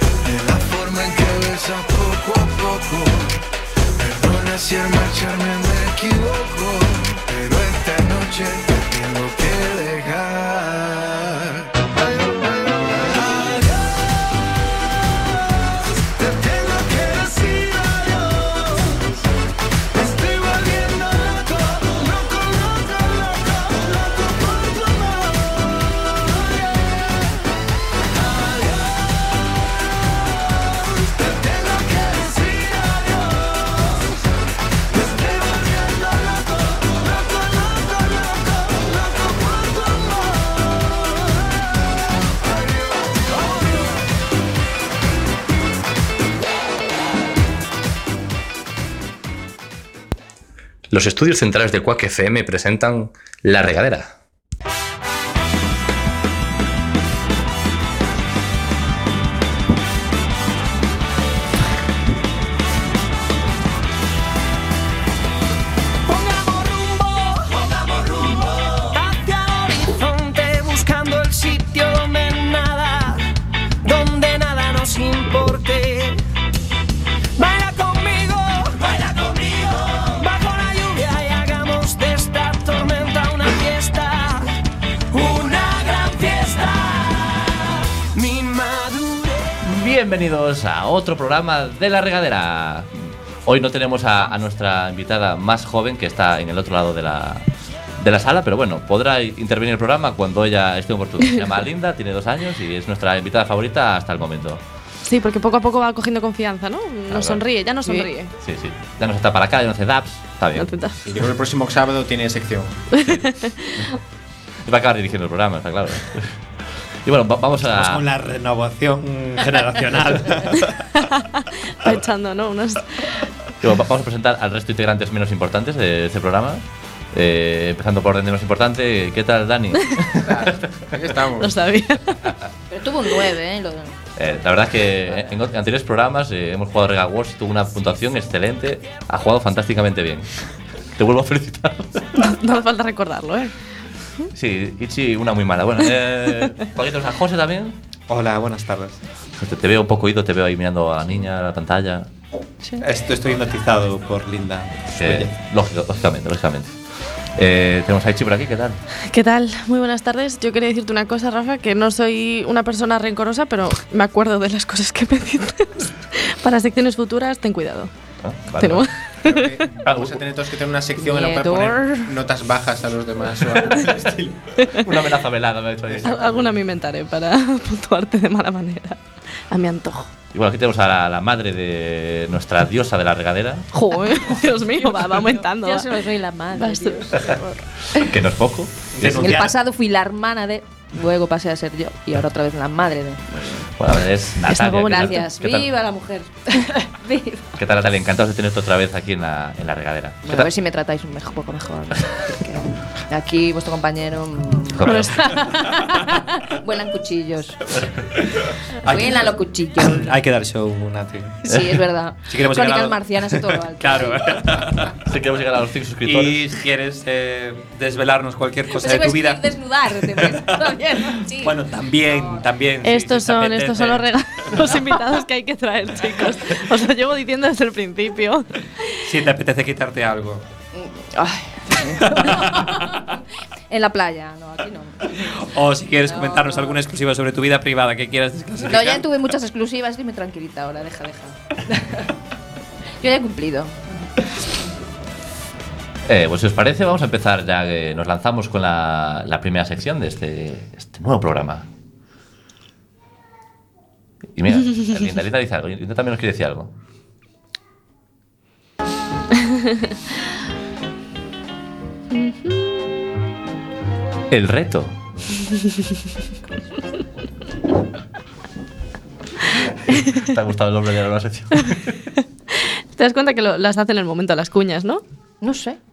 de la forma en que besas poco a poco. Perdona si al marcharme me equivoco, pero esta noche te tengo que dejar. Te tengo que decir adiós Estoy volviendo loco Loco, loco, loco Loco por tu amor Te tengo que decir adiós Estoy volviendo loco Loco, loco, loco Loco por tu amor Los estudios centrales de Quack FM presentan La Regadera. Pongamos rumbo hacia horizonte, buscando el sitio donde nada, donde nada nos importe. Baila conmigo, baila conmigo, bajo la lluvia y hagamos de esta tormenta una fiesta, una gran fiesta. Mi madurez. Bienvenidos a otro programa de La Regadera. Hoy no tenemos a, a nuestra invitada más joven que está en el otro lado de la, de la sala, pero bueno, podrá intervenir el programa cuando ella esté oportuna. Se llama Linda, tiene dos años y es nuestra invitada favorita hasta el momento. Sí, porque poco a poco va cogiendo confianza, ¿no? Claro. Nos sonríe, ya no sonríe. Ah, Sí, sí. Ya nos está para acá, ya nos hace daps. Está bien. Y yo creo que el próximo sábado tiene sección. Va a acabar dirigiendo el programa, está claro. Y bueno, va- vamos Vamos a. con la renovación generacional. Va echando, ¿no? Unos- Y bueno, va- Vamos a presentar al resto de integrantes menos importantes de este programa. Eh, empezando por orden de menos importante, ¿qué tal, Dani? Aquí estamos. Lo sabía. Pero tuvo un 9, ¿eh? Lo- Eh, la verdad es que en ot- anteriores programas eh, hemos jugado Rega Wars, tuvo una puntuación excelente, ha jugado fantásticamente bien. Te vuelvo a felicitar. No, no hace falta recordarlo, ¿eh? Sí, Ichi, una muy mala. Bueno, eh, Paquitos, a José también. Ah, Hola, buenas tardes. Te, te veo un poco ido, te veo ahí mirando a la niña, a la pantalla. Estoy, estoy hipnotizado por Linda. Su Eh, belleza. lógico, lógicamente, lógicamente. Eh, tenemos a Ichi por aquí, ¿qué tal? ¿Qué tal? Muy buenas tardes. Yo quería decirte una cosa, Rafa, que no soy una persona rencorosa, pero me acuerdo de las cosas que me dices. Para secciones futuras, ten cuidado. Ah, vale, Tenemos- Creo que Ah, Vamos a tener todos que tener una sección en la cual poner Miedor. notas bajas a los demás. o algo por el estilo. vale. Una amenaza velada, me ha hecho ahí. Al- Alguna me inventaré para puntuarte de mala manera. A mi antojo. Y bueno, aquí tenemos a la, la madre de nuestra diosa de la regadera, Joder, Dios mío, va, va aumentando. Yo va. se los doy la madre. Vas tú. Dios. que no es poco. En el Denunciar. pasado fui la hermana de. Luego pasé a ser yo. Y ahora otra vez la madre de. Bueno, es Natalia. ¿qué tal? Gracias. ¿Qué tal? Viva la mujer. Viva. ¿Qué tal, Natalia? Encantados de tenerte otra vez aquí en la, en la regadera. ¿Qué Bueno, pues- a tal? ver si me tratáis un mejo- poco mejor. porque Aquí vuestro compañero. mm, Joder. Vuelan cuchillos. Hay que- Vuelan los cuchillos. Hay que dar show, Nati. Sí, es verdad. Si queremos Crónicas llegar a- marcianas a todo lo alto. Claro. Si queremos llegar a los 100 suscriptores. y si quieres eh, desvelarnos cualquier cosa Pensé de Pues que tu iba a vida. decir desnudarte, porque eso también, ¿no? Sí. Bueno, también, también. sí, este. Estos si te son, estos son los apetece. regalos, los invitados que hay que traer, chicos. Os lo llevo diciendo desde el principio. Si te apetece quitarte algo. Mm, Ay. en la playa, no, aquí no. O si quieres No. comentarnos alguna exclusiva sobre tu vida privada que quieras No, desclasificar. ya tuve muchas exclusivas, dime tranquilita ahora, deja, deja. Yo ya he cumplido. Eh, pues si os parece, vamos a empezar ya que nos lanzamos con la, la primera sección de este, este nuevo programa. Y mira, Linda, Linda dice algo. Linda también nos quiere decir algo. El reto. ¿Te ha gustado el nombre de la nueva sección? Te das cuenta que lo- las hacen en el momento las cuñas, ¿no? No sé.